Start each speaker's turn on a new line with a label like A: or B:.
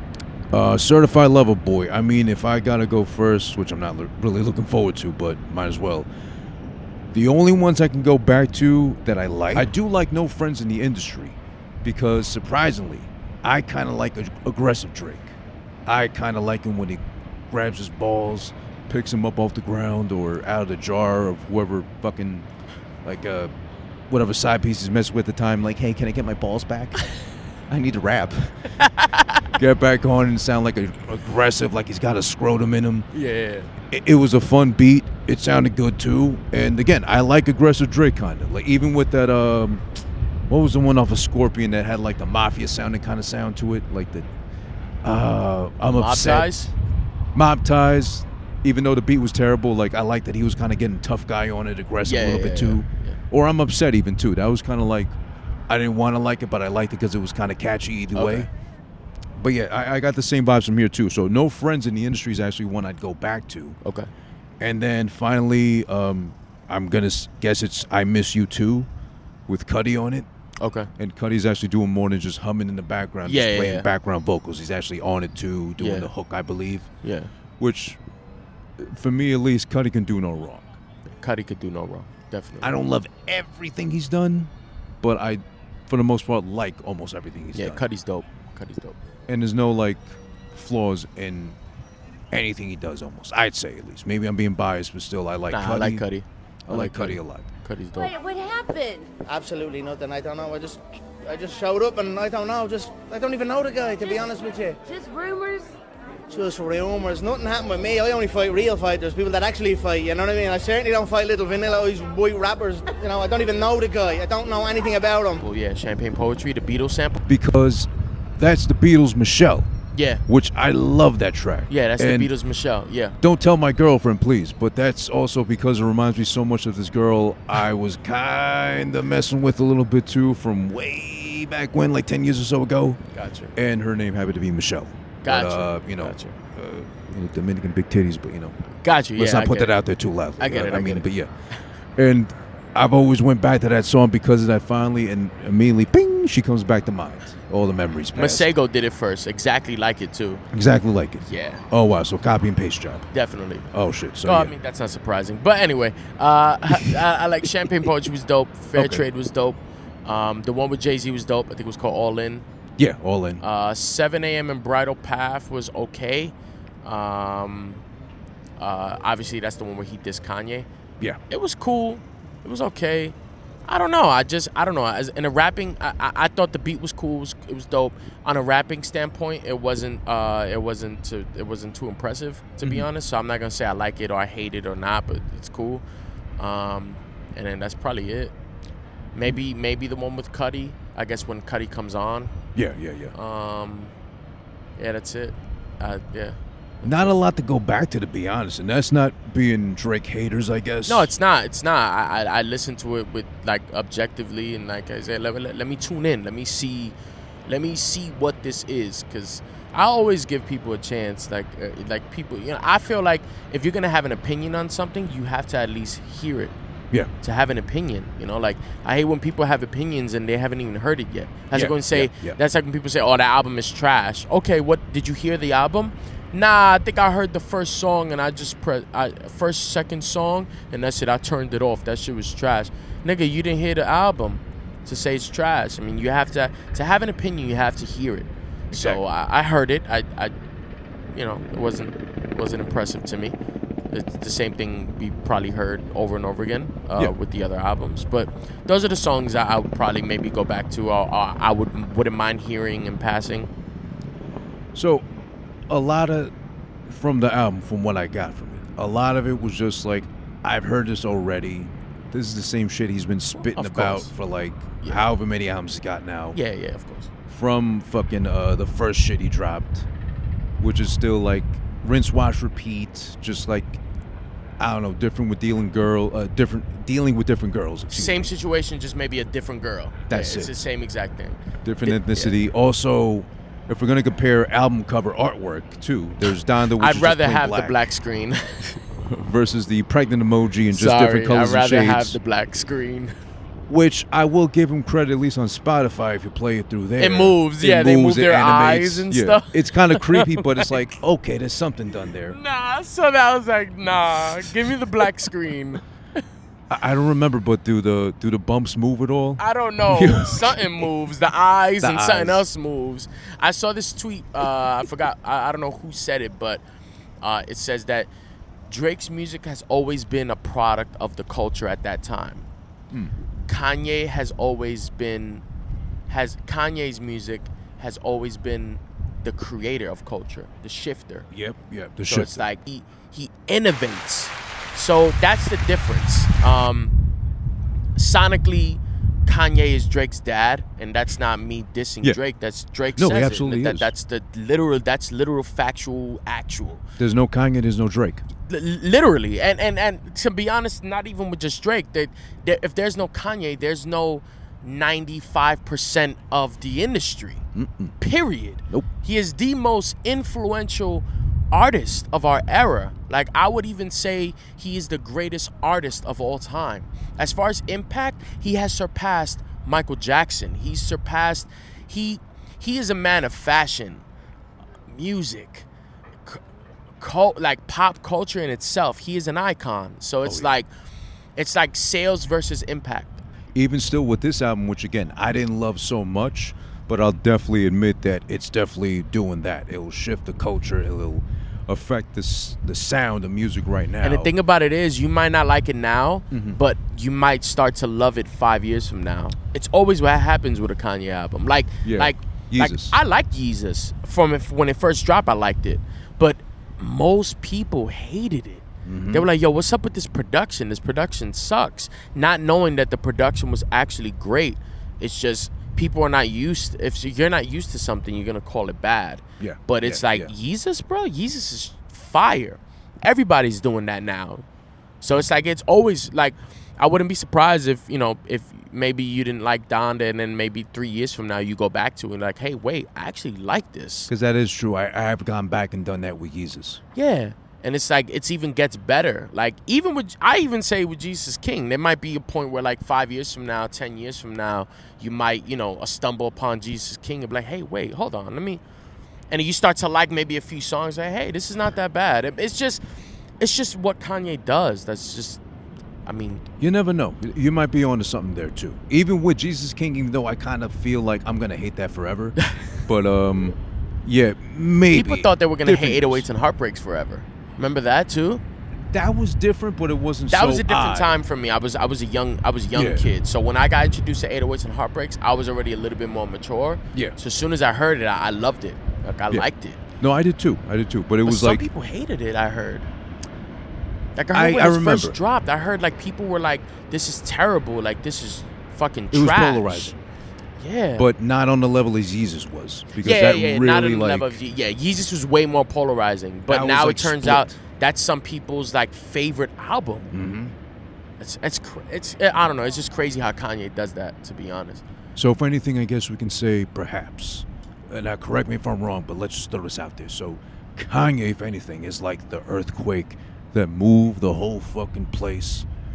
A: Uh, certified lover boy. I mean, if I gotta go first, which I'm not l- really looking forward to, but might as well. The only ones I can go back to that I like, I do like No Friends in the Industry, because surprisingly, I kind of like ag- aggressive Drake. I kind of like him when he grabs his balls, picks him up off the ground or out of the jar of whoever fucking, like, uh, whatever side piece he's messed with at the time. Like, hey, can I get my balls back? I need to rap. Get back on and sound like a, aggressive, like he's got a scrotum in him.
B: Yeah.
A: It, it was a fun beat. It sounded good too. And again, I like aggressive Drake kind of. Like even with that, um, what was the one off of Scorpion that had like the mafia sounding kind of sound to it, like the. Uh, I'm
B: Mob
A: upset.
B: ties.
A: Mob ties. Even though the beat was terrible, like I like that he was kind of getting tough guy on it, aggressive
B: Yeah,
A: a little
B: yeah,
A: bit
B: yeah,
A: too.
B: yeah.
A: Or I'm upset even too. That was kind of like I didn't want to like it, but I liked it because it was kind of catchy either way.
B: Okay.
A: But yeah, I, I got the same vibes from here too. So no friends in the industry is actually one I'd go back to.
B: Okay.
A: And then finally, um, I'm gonna s- guess it's "I Miss You Too" with Cuddy on it.
B: Okay.
A: And Cuddy's actually doing more than just humming in the background,
B: Yeah,
A: just
B: yeah,
A: playing
B: yeah.
A: background vocals. He's actually on it too, doing
B: Yeah.
A: the hook, I believe.
B: Yeah.
A: Which, for me at least, Cuddy can do no wrong.
B: Cuddy could do no wrong. Definitely.
A: I don't love everything he's done, but I, for the most part, like almost everything he's
B: yeah.
A: done.
B: Cuddy's dope. Cuddy's dope.
A: and there's no like flaws in anything he does. Almost, I'd say at least. Maybe I'm being biased, but still, I like
B: Nah,
A: Cuddy.
B: I like Cuddy.
A: I like Cuddy a lot.
B: Cuddy's dope.
C: what happened?
D: Absolutely nothing. I don't know. I just, I just showed up, and I don't know. Just, I don't even know the guy to be honest with you.
C: Just rumors.
D: Just rumors. Nothing happened with me. I only fight real fighters, people that actually fight. You know what I mean? I certainly don't fight little vanilla-eyes white rappers. You know, I don't even know the guy. I don't know anything about him.
B: Well, yeah. Champagne poetry. The Beatles sample.
A: because that's the Beatles' Michelle,
B: Yeah.
A: which I love that track.
B: Yeah. That's
A: And
B: the Beatles. Michelle. Yeah.
A: Don't tell my girlfriend, please. But that's also because it reminds me so much of this girl I was kind of messing with a little bit too from way back when, like 10 years or so ago.
B: Gotcha.
A: And her name happened to be Michelle.
B: Gotcha.
A: But, uh, you know,
B: Gotcha.
A: uh, you know, Dominican big titties, but you know,
B: Gotcha. Yeah.
A: let's
B: I
A: not put
B: get
A: that out there too loudly.
B: I get
A: Uh,
B: it,
A: I,
B: I
A: mean,
B: get it.
A: but yeah. And I've always went back to that song because of that finally, and immediately, ping, she comes back to mind. All the memories.
B: it.
A: past.
B: Masego did it first. Exactly like it too.
A: Exactly like it.
B: Yeah.
A: Oh wow, so copy and paste job.
B: Definitely.
A: Oh shit. So
B: No,
A: yeah.
B: I mean that's not surprising. But anyway, uh, I, I like Champagne Poetry was dope. Fair
A: Okay.
B: Trade was dope. Um, the one with Jay Z was dope. I think it was called All In.
A: yeah, all in.
B: Uh, 7 a.m. and Bridal Path was okay. Um, uh, obviously, that's the one where he dissed Kanye.
A: yeah.
B: It was cool. It was okay. I don't know. I just I don't know. As in a rapping, I, I, I thought the beat was cool. It was, it was dope. On a rapping standpoint, it wasn't uh it wasn't too, it wasn't too impressive to be honest. So I'm not gonna say I like it or I hate it or not, but it's cool. Um, and then that's probably it. Maybe maybe the one with Cuddy. I guess when Cuddy comes on.
A: Yeah, yeah, yeah.
B: Um, yeah, that's it. Uh, yeah.
A: Not a lot to go back to to be honest, and that's not being Drake haters, I guess.
B: No, it's not. It's not. I, I, I listen to it with like objectively and like I said, let, let, let me tune in. Let me see, let me see what this is because I always give people a chance. Like uh, like people, you know, I feel like if you're gonna have an opinion on something, you have to at least hear it.
A: Yeah.
B: to have an opinion. You know, like I hate when people have opinions and they haven't even heard it yet. That's
A: Yeah,
B: going to say
A: yeah, yeah.
B: that's like when people say, "Oh, that album is trash." Okay, what did you hear the album? Nah, I think I heard the first song and I just press I, first second song and that's it. I turned it off. That shit was trash, nigga. You didn't hear the album to say it's trash. I mean, you have to to have an opinion. You have to hear it. So
A: Exactly.
B: I, I heard it. I, I you know, it wasn't wasn't impressive to me. It's the same thing we probably heard over and over again uh,
A: Yeah.
B: with the other albums. But those are the songs that I would probably maybe go back to. Or, or I would wouldn't mind hearing and passing.
A: So, a lot of from the album, from what I got from it, a lot of it was just like, I've heard this already. This is the same shit he's been spitting
B: Of
A: about
B: course.
A: for like
B: Yeah.
A: however many albums he got now.
B: Yeah, yeah, of course.
A: From fucking uh, the first shit he dropped, which is still like rinse, wash, repeat. Just like I don't know, different with dealing girl, uh, different dealing with different girls. excuse
B: Same
A: me.
B: situation, just maybe a different girl.
A: That's
B: Yeah, It's
A: it.
B: the same exact thing.
A: different
B: Di- yeah.
A: ethnicity. Also, if we're gonna compare album cover artwork too, there's Donda. Which is
B: I'd
A: just
B: rather
A: plain
B: have the black screen.
A: versus the pregnant emoji and just
B: Sorry,
A: different colors
B: I'd rather
A: and
B: have
A: shades.
B: the black screen.
A: which I will give him credit, at least on Spotify, if you play it through there.
B: It moves, yeah, they move
A: it
B: their
A: animates,
B: eyes and
A: yeah.
B: stuff.
A: It's kind of creepy, but it's like okay, there's something done there.
B: Nah, so that was like, nah, give me the black screen.
A: I, I don't remember, but do the do the bumps move at all?
B: I don't know.
A: Yeah.
B: something moves. The eyes
A: The
B: and something
A: eyes.
B: else moves. I saw this tweet. Uh, I forgot. I, I don't know who said it, but uh, it says that Drake's music has always been a product of the culture at that time.
A: Hmm.
B: Kanye has always been has Kanye's music has always been the creator of culture, the shifter.
A: Yep, yep. The
B: So
A: shit.
B: it's like he he innovates. So that's the difference. Um, sonically, Kanye is Drake's dad, and that's not me dissing
A: Yeah.
B: Drake. That's Drake.
A: No, he
B: says it.
A: absolutely
B: That-
A: is.
B: That's the literal. That's literal, factual, actual
A: there's no Kanye, there's no Drake.
B: li- literally and and and to be honest not even with just drake that that if there's no kanye there's no 95% of the industry period
A: Nope.
B: he is the most influential artist of our era like i would even say he is the greatest artist of all time as far as impact he has surpassed michael jackson he's surpassed he he is a man of fashion music cult, like pop culture in itself. He is an icon. So it's like it's like sales versus impact.
A: Even still with this album, which again I didn't love so much, but I'll definitely admit that it's definitely doing that. It'll shift the culture. It'll affect this the sound of music right now.
B: And the thing about it is, you might not like it now, but you might start to love it five years from now. It's always what happens with a Kanye album. Like,
A: Yeah.
B: like, like
A: Yeezus.
B: I like Jesus from if, when it first dropped. I liked it, but most people hated it.
A: Mm-hmm.
B: They were like, "Yo, what's up with this production? This production sucks." Not knowing that the production was actually great. It's just people are not used. If you're not used to something, you're gonna call it bad.
A: Yeah.
B: But it's
A: Yeah,
B: like
A: yeah.
B: Yeezus, bro. Yeezus is fire. Everybody's doing that now. So it's like it's always like I wouldn't be surprised if you know if maybe you didn't like Donda and then maybe three years from now you go back to it and like hey wait I actually like this
A: Because that is true. I, I have gone back and done that with Yeezus.
B: yeah and it's like it's even gets better like even with I even say with Jesus King there might be a point where like five years from now ten years from now you might you know uh, stumble upon Jesus King and be like hey wait hold on let me and you start to like maybe a few songs like hey this is not that bad It- it's just it's just what Kanye does that's just I mean
A: You never know. You might be onto something there too. Even with Jesus King, even though I kind of feel like I'm gonna hate that forever, but um, yeah, maybe
B: People thought they were gonna hate
A: Different-
B: 808s and heartbreaks forever. Remember that too?
A: That was different, but it wasn't.
B: That
A: so
B: was a different
A: odd.
B: time for me. I was I was a young I was a young
A: Yeah.
B: kid. So when I got introduced to 808s and heartbreaks, I was already a little bit more mature.
A: Yeah.
B: So as soon as I heard it, I, I loved it. Like I
A: Yeah.
B: liked it.
A: No, I did too. I did too. But it
B: But
A: was
B: some
A: like
B: people hated it. I heard. Like I
A: I-
B: heard when
A: I
B: it was first
A: remember.
B: dropped, I heard like people were like, "This is terrible. Like this is fucking
A: it was
B: trash."
A: polarizing,
B: Yeah.
A: but not on the level as Yeezus was because
B: yeah,
A: that
B: yeah,
A: really
B: not on the
A: like
B: level of Ye- yeah. Yeezus was way more polarizing,
A: That
B: but
A: was,
B: now
A: like,
B: it turns
A: split.
B: out that's some people's like favorite album. Mm-hmm. It's it's cr- it's I don't know. It's just crazy how Kanye does that. To be honest,
A: So, if anything, I guess we can say perhaps. And uh, correct me if I'm wrong, but let's just throw this out there. So, Kanye, if anything, is like the earthquake that moved the whole fucking place.